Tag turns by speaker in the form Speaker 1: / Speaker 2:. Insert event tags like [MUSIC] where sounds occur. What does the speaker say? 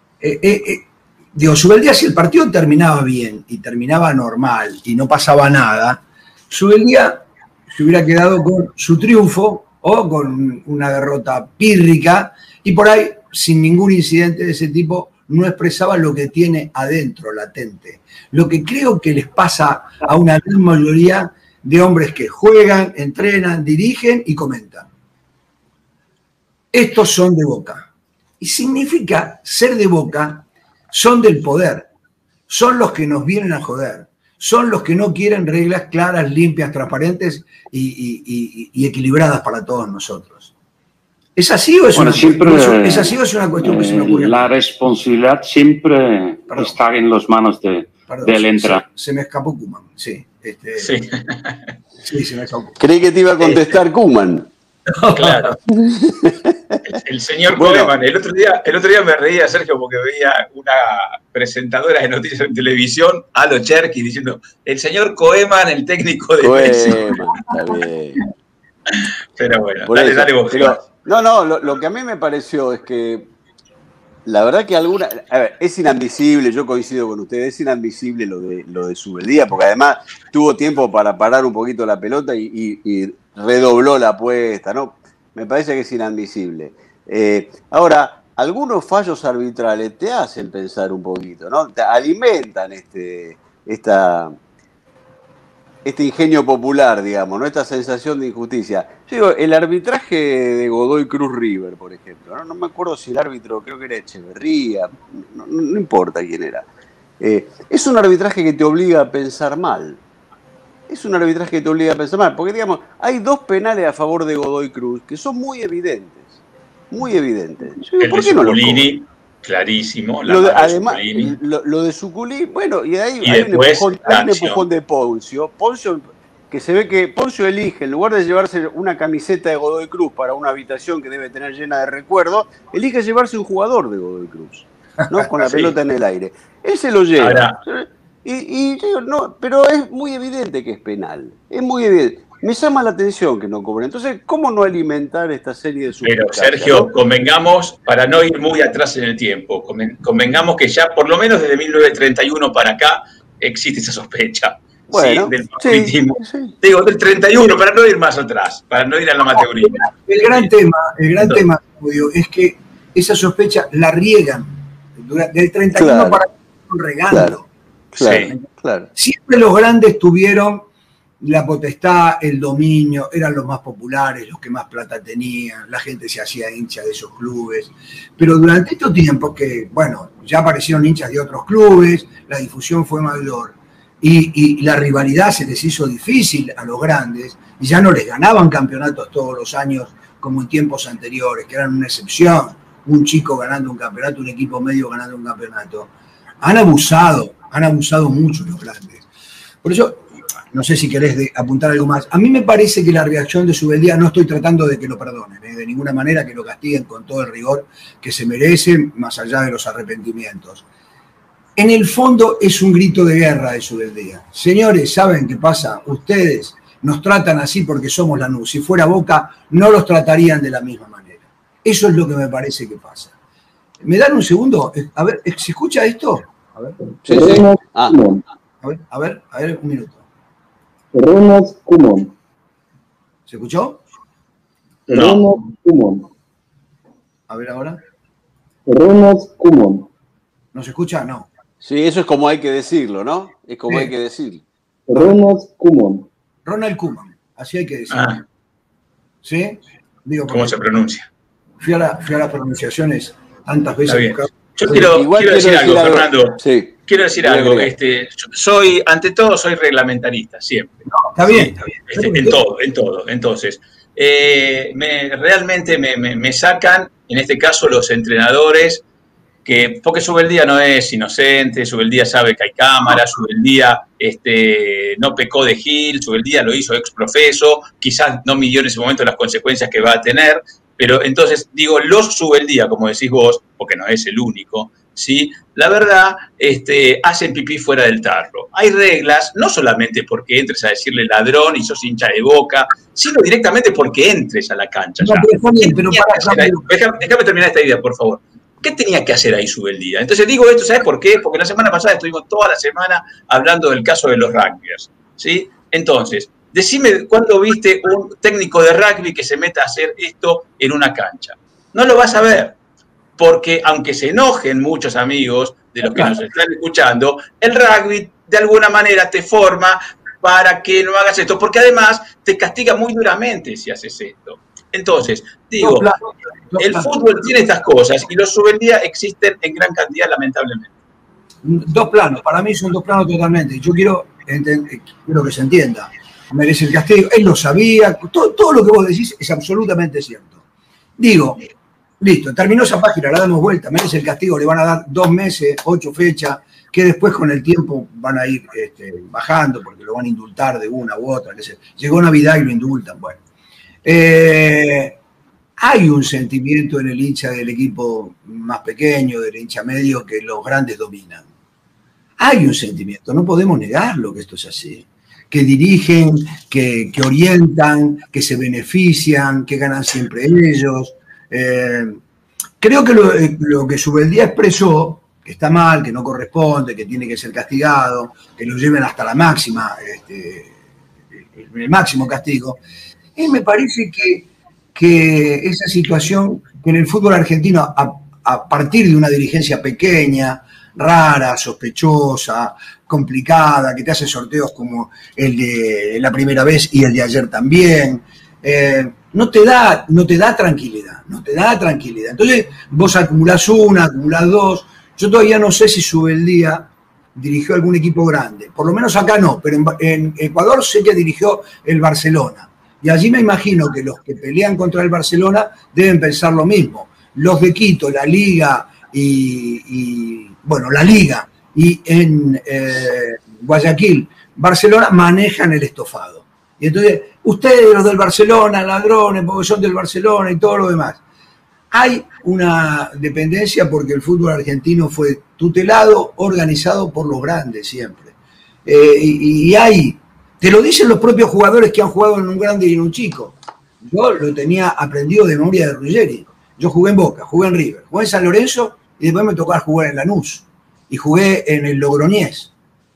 Speaker 1: Eh, eh, eh digo, Subeldía, si el partido terminaba bien y terminaba normal y no pasaba nada, Subeldía se hubiera quedado con su triunfo o con una derrota pírrica y por ahí, sin ningún incidente de ese tipo, no expresaba lo que tiene adentro, latente. Lo que creo que les pasa a una gran mayoría de hombres que juegan, entrenan, dirigen y comentan. Estos son de boca. Y significa ser de boca, son del poder, son los que nos vienen a joder son los que no quieren reglas claras, limpias, transparentes y, equilibradas para todos nosotros. ¿Es así o es, una, ¿es así o es una cuestión que se me ocurre?
Speaker 2: La responsabilidad siempre está en las manos de, del entra.
Speaker 1: Se, me escapó Kuman, sí. Este,
Speaker 3: sí.
Speaker 4: sí. se me escapó. Creí que te iba a contestar Kuman.
Speaker 3: Claro. El, señor Koeman, el otro, día, el otro día me reía, Sergio, porque veía una presentadora de noticias en televisión, Alo Cherky, diciendo, el señor Koeman, el técnico de Koeman, Pero bueno, dale, dale vos.
Speaker 4: no, no, lo, que a mí me pareció es que la verdad que alguna. A ver, es inadmisible, yo coincido con ustedes, es inadmisible lo de, lo de Subeldía, porque además tuvo tiempo para parar un poquito la pelota y redobló la apuesta, ¿no? Me parece que es inadmisible. Eh, ahora, algunos fallos arbitrales te hacen pensar un poquito, ¿no? Te alimentan este, esta, este ingenio popular, digamos, ¿no? esta sensación de injusticia. Yo digo, el arbitraje de Godoy Cruz River, por ejemplo, no, me acuerdo si el árbitro, creo que era Echeverría, no, importa quién era. Eh, es un arbitraje que te obliga a pensar mal. Es un arbitraje que te obliga a pensar mal, porque digamos, hay dos penales a favor de Godoy Cruz que son muy evidentes, muy evidentes.
Speaker 3: ¿Por qué no lo clarísimo.
Speaker 4: lo de, además, lo, de bueno, y ahí hay, un empujón, de Poncio. Poncio, que se ve que Poncio elige, en lugar de llevarse una camiseta de Godoy Cruz para una habitación que debe tener llena de recuerdos, elige llevarse un jugador de Godoy Cruz, ¿no? Con la [LAUGHS] pelota en el aire. Él se lo lleva. y, y no, pero es muy evidente que es penal. Es muy evidente me llama la atención que no cobren. Entonces, ¿cómo no alimentar esta serie de
Speaker 3: Pero Sergio, convengamos, para no ir muy atrás en el tiempo, convengamos que ya por lo menos desde 1931 para acá existe esa sospecha. Bueno, ¿sí? Del Digo, del 31, para no ir más atrás, para no ir a la materia.
Speaker 1: El gran tema, el gran tema, es que esa sospecha la riegan del 31 para regando.
Speaker 4: Claro, claro.
Speaker 1: Siempre los grandes tuvieron la potestad, el dominio, eran los más populares, los que más plata tenían, la gente se hacía hincha de esos clubes. Pero durante estos tiempos que, bueno, ya aparecieron hinchas de otros clubes, la difusión fue mayor y, la rivalidad se les hizo difícil a los grandes y ya no les ganaban campeonatos todos los años como en tiempos anteriores, que eran una excepción, un chico ganando un campeonato, un equipo medio ganando un campeonato. Han abusado, han abusado mucho los grandes. Por eso no sé si querés apuntar algo más. A mí me parece que la reacción de Subeldía, no estoy tratando de que lo perdonen, ¿eh? de ninguna manera que lo castiguen con todo el rigor que se merece, más allá de los arrepentimientos. En el fondo es un grito de guerra de Subeldía. Señores, ¿saben qué pasa? Ustedes nos tratan así porque somos la NU. Si fuera Boca, no los tratarían de la misma manera. Eso es lo que me parece que pasa. ¿Me dan un segundo? A ver, ¿se escucha esto? A ver. Ah. A ver, a ver, a ver, un minuto.
Speaker 5: Ronald Kumon.
Speaker 1: ¿Se escuchó?
Speaker 5: Ronald Kumon.
Speaker 1: A ver ahora.
Speaker 5: Ronald Kumon.
Speaker 1: ¿No se escucha? No.
Speaker 4: Sí, eso es como hay que decirlo, ¿no? Es como hay que decirlo.
Speaker 5: Ronald Kumon.
Speaker 1: Ronald Kumon, así hay que decirlo. Ah. ¿Sí?
Speaker 3: Digo, ¿Cómo se pronuncia?
Speaker 1: Fui a, las pronunciaciones tantas veces.
Speaker 3: Yo quiero, decir, algo, Fernando. Sí. Quiero decir algo. Este, soy, ante todo, soy reglamentarista, siempre.
Speaker 1: está bien, está bien.
Speaker 3: Este, en todo, en todo. Entonces, eh, me, realmente me, sacan, en este caso, los entrenadores, que, porque día no es inocente, día sabe que hay cámaras, día este, no pecó de Gil, día lo hizo ex profeso, quizás no midió en ese momento las consecuencias que va a tener, pero entonces digo, los sube el día, como decís vos, porque no es el único, ¿sí? La verdad, este, hacen pipí fuera del tarro. Hay reglas, no solamente porque entres a decirle ladrón y sos hincha de boca, sino directamente porque entres a la cancha. déjame, terminar esta idea, por favor. ¿Qué tenía que hacer ahí sube el día? Entonces digo esto, ¿sabes por qué? Porque la semana pasada estuvimos toda la semana hablando del caso de los Rangers, ¿sí? Entonces, Decime cuándo viste un técnico de rugby que se meta a hacer esto en una cancha. No lo vas a ver, porque aunque se enojen muchos amigos de los que nos están escuchando, el rugby de alguna manera te forma para que no hagas esto, porque además te castiga muy duramente si haces esto. Entonces, digo, el fútbol tiene estas cosas y los subeldía existen en gran cantidad, lamentablemente.
Speaker 1: Dos planos, para mí son dos planos totalmente. Yo quiero, quiero que se entienda merece el castigo. Él lo sabía, todo, lo que vos decís es absolutamente cierto. Digo, listo, terminó esa página, la damos vuelta, merece el castigo, le van a dar dos meses, ocho fechas, que después con el tiempo van a ir este, bajando porque lo van a indultar de una u otra. Llegó Navidad y lo indultan. Bueno, eh, hay un sentimiento en el hincha del equipo más pequeño, del hincha medio, que los grandes dominan. Hay un sentimiento, no podemos negarlo que esto es así que dirigen, que, orientan, que se benefician, que ganan siempre ellos. Eh, creo que lo, lo que Subeldía expresó, que está mal, que no corresponde, que tiene que ser castigado, que lo lleven hasta la máxima, este, el máximo castigo, y me parece que, que esa situación que en el fútbol argentino, a, a partir de una dirigencia pequeña, rara, sospechosa, complicada, que te hace sorteos como el de la primera vez y el de ayer también. Eh, no te da, no te da tranquilidad, no te da tranquilidad. Entonces, vos acumulás una, acumulás dos. Yo todavía no sé si sube el día dirigió algún equipo grande. Por lo menos acá no, pero en, Ecuador sé que dirigió el Barcelona. Y allí me imagino que los que pelean contra el Barcelona deben pensar lo mismo. Los de Quito, la Liga y, bueno, la Liga y en eh, Guayaquil, Barcelona manejan el estofado. Y entonces, ustedes los del Barcelona, ladrones, porque son del Barcelona y todo lo demás. Hay una dependencia porque el fútbol argentino fue tutelado, organizado por los grandes siempre. Eh, y, hay, te lo dicen los propios jugadores que han jugado en un grande y en un chico. Yo lo tenía aprendido de memoria de Ruggeri. Yo jugué en Boca, jugué en River, jugué en San Lorenzo y después me tocó jugar en Lanús. Y jugué en el Logroñés.